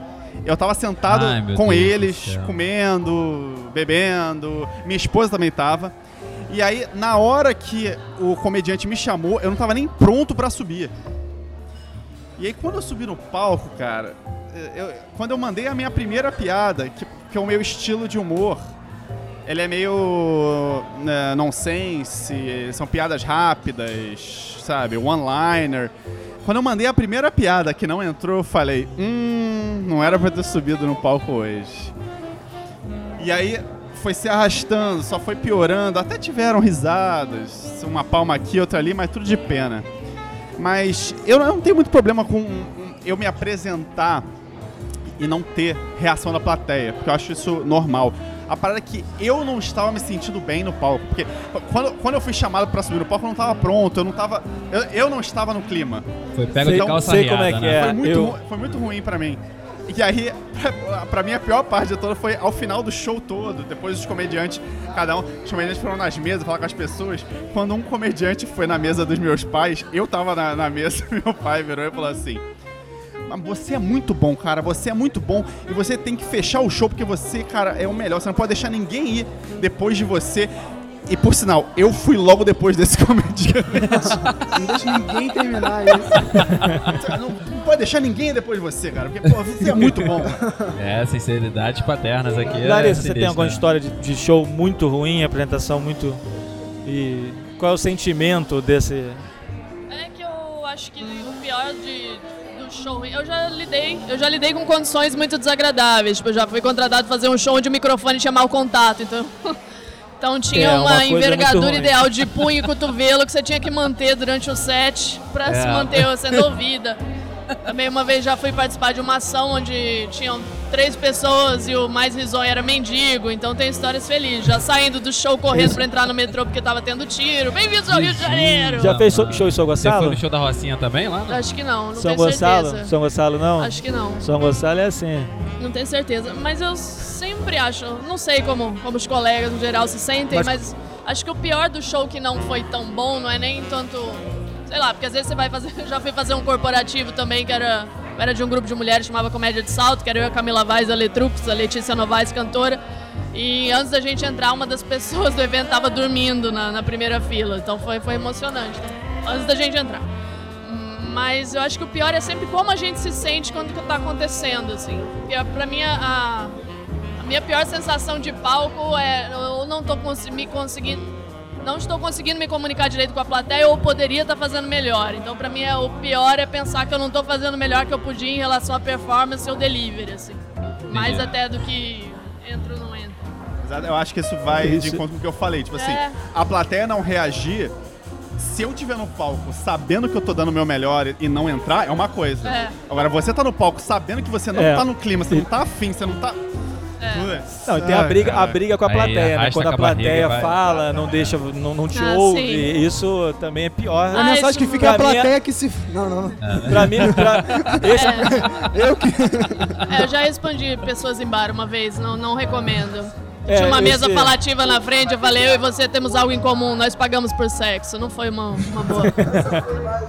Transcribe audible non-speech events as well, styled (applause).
Eu tava sentado Ai, meu com Deus do eles, céu. comendo, bebendo. Minha esposa também tava. E aí, na hora que o comediante me chamou, eu não tava nem pronto pra subir. E aí, quando eu subi no palco, cara, eu- quando eu mandei a minha primeira piada, que, que é o meu estilo de humor, ele é meio né, nonsense, são piadas rápidas, sabe? One-liner. Quando eu mandei a primeira piada que não entrou, eu falei: Hum, não era pra ter subido no palco hoje. E aí foi se arrastando, só foi piorando, até tiveram risadas, uma palma aqui, outra ali, mas tudo de pena. Mas eu não tenho muito problema com um, eu me apresentar e não ter reação da plateia, porque eu acho isso normal. A parada é que eu não estava me sentindo bem no palco, porque quando, quando eu fui chamado para subir no palco, eu não estava pronto, eu não estava eu, eu não estava no clima. Foi pega Sei- de calça sei como é riada, que né? é. Foi muito, eu- ru- foi muito ruim pra mim. E aí, (laughs) pra, pra mim, a pior parte de toda foi ao final do show todo, depois os comediantes, cada um, os comediantes foram nas mesas falar com as pessoas. Quando um comediante foi na mesa dos meus pais, eu tava na, na mesa, (laughs) meu pai virou e falou assim: "Mas Você é muito bom, cara, você é muito bom e você tem que fechar o show porque você, cara, é o melhor. Você não pode deixar ninguém ir depois de você. E por sinal, eu fui logo depois desse (laughs) comediante. Não deixa ninguém terminar isso. Não, não pode deixar ninguém depois de você, cara, porque pô, você é muito bom. cara. É, sinceridade paternas aqui. é Larissa, você tem sinistra, alguma né? história de, de show muito ruim, apresentação muito. E qual é o sentimento desse. É que eu acho que o pior de, do show, eu já lidei, eu já lidei com condições muito desagradáveis. Tipo, eu já fui contratado pra fazer um show onde o microfone tinha mau contato, então (laughs) então tinha É, uma uma, coisa muito envergadura ruim. ideal de punho e cotovelo que você tinha que manter durante o set pra se É. manter sendo ouvida. Também uma vez já fui participar de uma ação onde tinham três pessoas e o mais risonho era mendigo, então tem histórias felizes. Já saindo do show correndo pra entrar no metrô porque tava tendo tiro. Bem-vindos ao Rio de Janeiro! Já Ah, fez mano. show, show em São Você foi Gonçalo? no show da Rocinha também lá? né? Acho que não, não São tenho Gonçalo? certeza. São Gonçalo não? Acho que não, São Gonçalo é assim. não tenho certeza. Mas eu sempre acho, não sei como, como os colegas no geral se sentem, mas... acho que o pior do show que não foi tão bom não é nem tanto. Sei lá, porque às vezes você vai fazer. (laughs) Eu já fui fazer um corporativo também que era, era de um grupo de mulheres, chamava Comédia de Salto, que era eu, a Camila Vaz, a Letrux, a Letícia Novaes, cantora. E antes da gente entrar, uma das (laughs) pessoas do evento tava dormindo na, na primeira fila, então foi, foi emocionante. né? Antes da gente entrar. Mas eu acho que o pior é sempre como a gente se sente quando que tá acontecendo, assim. Porque pra mim a, a minha pior sensação de palco é eu não tô consi- me conseguindo. Não estou conseguindo me comunicar direito com a plateia ou poderia estar fazendo melhor. Então, pra mim, é, o pior é pensar que eu não tô fazendo o melhor que eu podia em relação à performance ou delivery, assim. Mais Entendi. até do que entro ou não entro. Exato, Eu acho que isso vai de Isso. encontro com o que eu falei. Tipo assim, É. a plateia não reagir. Se eu tiver no palco sabendo que eu tô dando o meu melhor e não entrar, é uma coisa. É. Agora, você tá no palco sabendo que você não É. tá no clima, você não tá afim, você não tá. É. Putz, Não, e tem a ai, briga, a cara. briga com a Ah, Aí plateia, né? arrasta Quando com a a barriga plateia e vai. fala, não deixa, não, não te Ah, ouve. sim. Isso também é pior. A Ah, mensagem que isso fica é a pra mim é- plateia que se. Não, não, não. Pra mim, pra- esse- Eu que. É, eu já respondi pessoas em bar uma vez, não, não recomendo. É, Tinha uma mesa esse- falativa na frente, eu (laughs) falei, eu e você temos algo em comum, nós pagamos por sexo. Não foi uma, uma boa.